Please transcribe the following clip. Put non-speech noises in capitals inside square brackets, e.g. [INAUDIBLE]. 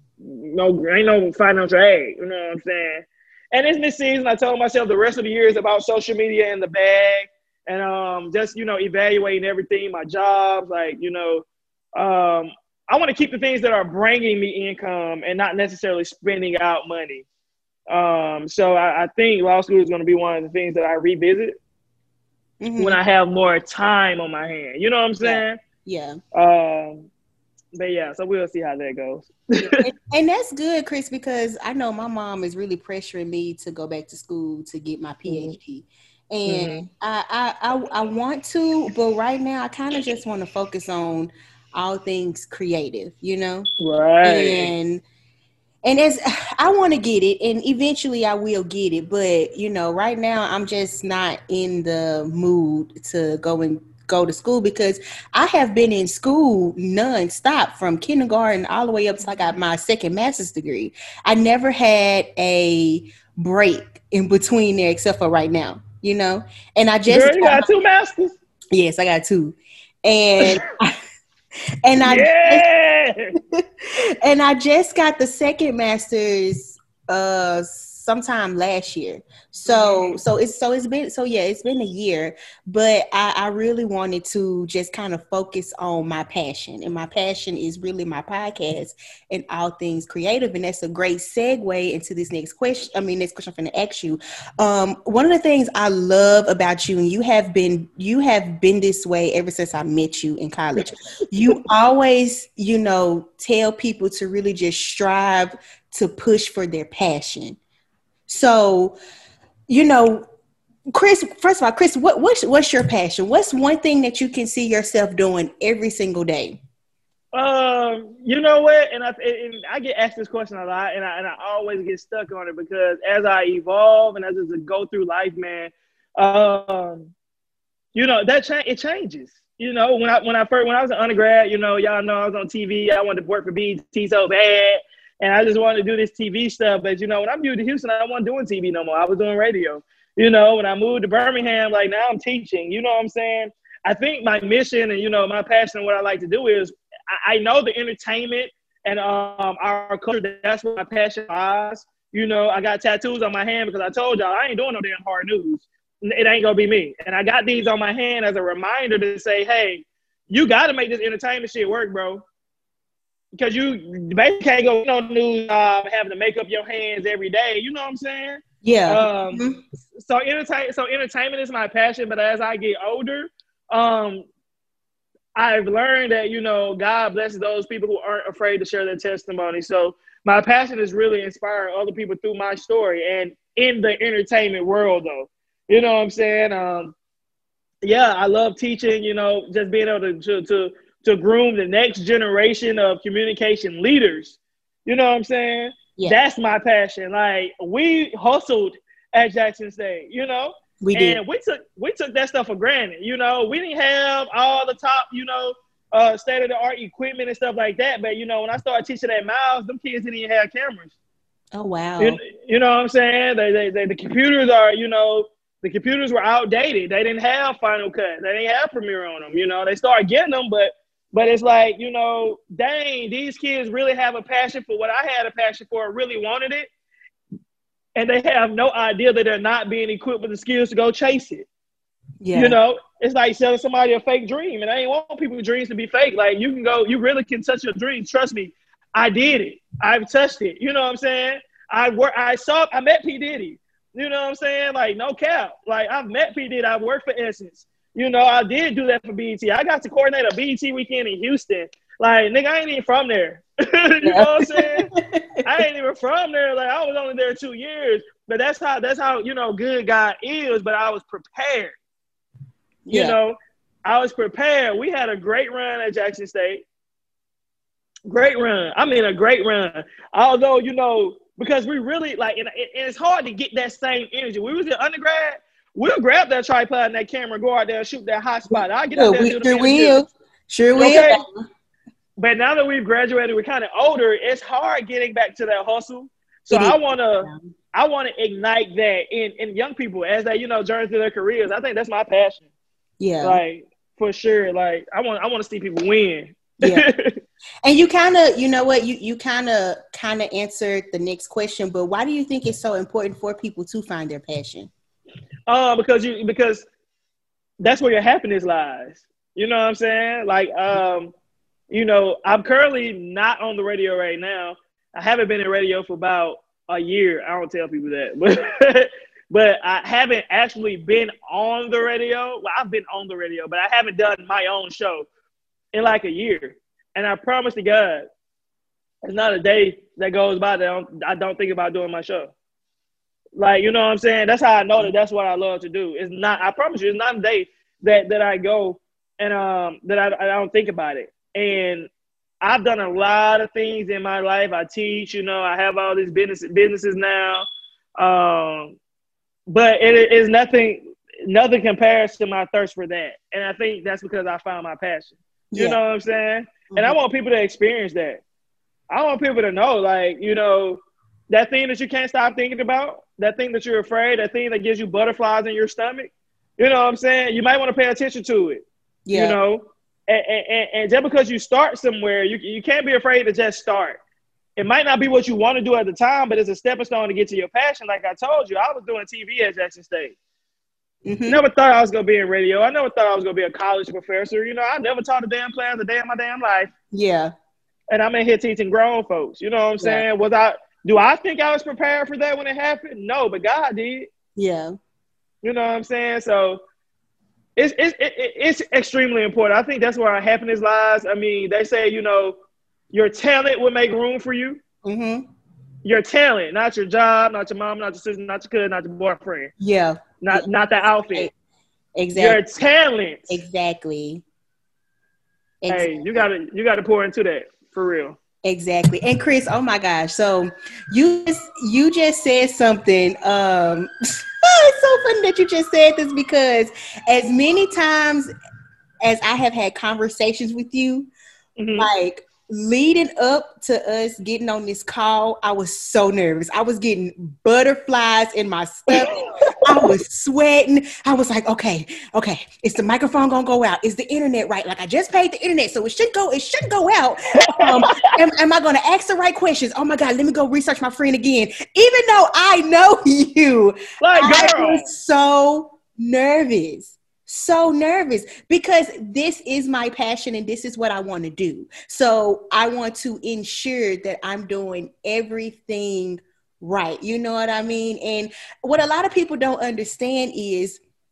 no, ain't no financial aid. You know what I'm saying? And in this season, I told myself the rest of the year is about social media in the bag, and um, just you know, evaluating everything, my jobs, like you know, um, I want to keep the things that are bringing me income and not necessarily spending out money. Um, so I, I think law school is going to be one of the things that I revisit mm-hmm. when I have more time on my hand. You know what I'm saying? Yeah. yeah. Um, but yeah, so we'll see how that goes. [LAUGHS] and, and, that's good, Kris, because I know my mom is really pressuring me to go back to school to get my PhD. Mm-hmm and mm-hmm. I, I, I I want to, but right now I kind of just want to focus on all things creative, you know? Right. And and as I want to get it and eventually I will get it, but you know, right now I'm just not in the mood to go and go to school because I have been in school nonstop from kindergarten all the way up to I got my second master's degree. I never had a break in between there except for right now, you know? And I just Girl, you got two masters? Yes, I got two. And [LAUGHS] [LAUGHS] and I yeah! [LAUGHS] and I just got the second master's uh sometime last year. So mm-hmm. so it's so it's been so yeah, it's been a year, but I, I really wanted to just kind of focus on my passion. And my passion is really my podcast and all things creative. And that's a great segue into this next question. I mean next question I'm gonna ask you. Um one of the things I love about you, and you have been you have been this way ever since I met you in college. [LAUGHS] you always, you know, tell people to really just strive to push for their passion so, you know, Kris, first of all, Kris, what, what's, what's your passion? What's one thing that you can see yourself doing every single day? Um, you know what, and I and I get asked this question a lot, and I and I always get stuck on it because as I evolve and as I go through life, man, um, you know that change it changes. You know, when I when I first when I was an undergrad, you know, y'all know I was on TV. I wanted to work for BET so bad, and I just wanted to do this TV stuff. But you know, when I moved to Houston, I wasn't doing TV no more. I was doing radio. You know, when I moved to Birmingham, like now I'm teaching. You know what I'm saying? I think my mission and you know my passion and what I like to do is I, I know the entertainment and um, our culture. That's what my passion lies. You know, I got tattoos on my hand because I told y'all I ain't doing no damn hard news. It ain't gonna be me. And I got these on my hand as a reminder to say, hey, you got to make this entertainment shit work, bro. Because you basically can't go no news uh, having to make up your hands every day. You know what I'm saying? Yeah. Um, mm-hmm. So entertain. So entertainment is my passion. But as I get older, um, I've learned that you know God blesses those people who aren't afraid to share their testimony. So my passion is really inspiring other people through my story and in the entertainment world, though. You know what I'm saying? Um, yeah, I love teaching. You know, just being able to to to, to groom the next generation of communication leaders. You know what I'm saying? Yeah. That's my passion. Like we hustled at Jackson State. You know, we did. And we took we took that stuff for granted. You know, we didn't have all the top, you know, uh, state of the art equipment and stuff like that. But you know, when I started teaching at Miles, them kids didn't even have cameras. Oh wow. You, you know what I'm saying? They, they, they, the computers are, you know, the computers were outdated. They didn't have Final Cut. They didn't have Premiere on them. You know, they started getting them, but but it's like, you know, dang, these kids really have a passion for what I had a passion for, really wanted it and they have no idea that they're not being equipped with the skills to go chase it. Yeah. You know, it's like selling somebody a fake dream, and I ain't want people's dreams to be fake. Like you can go, you really can touch your dreams. Trust me, I did it. I've touched it. You know what I'm saying? I work. I saw. I met P Diddy. You know what I'm saying? Like no cap. Like I've met P Diddy. I've worked for Essence. You know, I did do that for BET. I got to coordinate a BET weekend in Houston. Like, nigga, I ain't even from there. [LAUGHS] you know what I'm saying? [LAUGHS] I ain't even from there. Like, I was only there two years. But that's how that's how you know good God is. But I was prepared. You yeah. know, I was prepared. We had a great run at Jackson State. Great run. I mean, a great run. Although you know, because we really like, and, and it's hard to get that same energy. We was in undergrad. We'll grab that tripod and that camera, go out there and shoot that hot spot. I'll get out there. We, sure will. Sure will. Okay? But now that we've graduated, we're kind of older. It's hard getting back to that hustle. So I want to, I want to ignite that in in young people as they, you know, journey through their careers. I think that's my passion. Yeah, like for sure. Like I want, I want to see people win. Yeah. [LAUGHS] and you kind of, you know what, you you kind of kind of answered the next question. But why do you think it's so important for people to find their passion? Uh, because you because that's where your happiness lies. You know what I'm saying? Like, um you know, I'm currently not on the radio right now. I haven't been in radio for about a year. I don't tell people that, [LAUGHS] but but I haven't actually been on the radio. Well, I've been on the radio, but I haven't done my own show in like a year. And I promise to God, it's not a day that goes by that I don't, I don't think about doing my show. Like, you know what I'm saying? That's how I know that that's what I love to do. It's not, I promise you, it's not a day that, that I go and um that I, I don't think about it. And I've done a lot of things in my life. I teach, you know, I have all these business businesses now. Um, but it is nothing nothing compares to my thirst for that. And I think that's because I found my passion. You yeah. know what I'm saying? Mm-hmm. And I mm-hmm. want people to experience that. I want people to know, like, you know, that thing that you can't stop thinking about, that thing that you're afraid, that thing that gives you butterflies in your stomach. You know what I'm saying? You might want to pay attention to it. Yeah. You know, and, and, and just because you start somewhere, you, you can't be afraid to just start. It might not be what you want to do at the time, but it's a stepping stone to get to your passion. Like I told you, I was doing TV at Jackson State. Mm-hmm. Never thought I was gonna be in radio. I never thought I was gonna be a college professor. You know, I never taught a damn class a day in my damn life. Yeah. And I'm in here teaching grown folks. You know what I'm saying? Yeah. Was I do I think I was prepared for that when it happened? No, but God did. Yeah. You know what I'm saying? So it's, it's, it's extremely important. I think that's where our happiness lies. I mean, they say, you know, your talent will make room for you. Mm-hmm. Your talent, not your job, not your mom, not your sister, not your kid, not your boyfriend. Yeah. Not not the outfit. Exactly. Your talent. Exactly. exactly. Hey, you gotta you gotta pour into that for real. Exactly. And Kris, oh my gosh. So you just you just said something um [LAUGHS] it's so funny that you just said this because as many times as I have had conversations with you, mm-hmm. like leading up to us getting on this call, I was so nervous. I was getting butterflies in my stomach. [LAUGHS] I was sweating. I was like, okay, okay, is the microphone gonna go out? Is the internet right? Like I just paid the internet, so it should go, it should go out. Um, [LAUGHS] am, am, I gonna ask the right questions? Oh my god, let me go research my friend again. Even though I know [LAUGHS] you, like, I was so nervous so nervous because this is my passion and this is what I want to do. So I want to ensure that I'm doing everything right. You know what I mean? And what a lot of people don't understand is,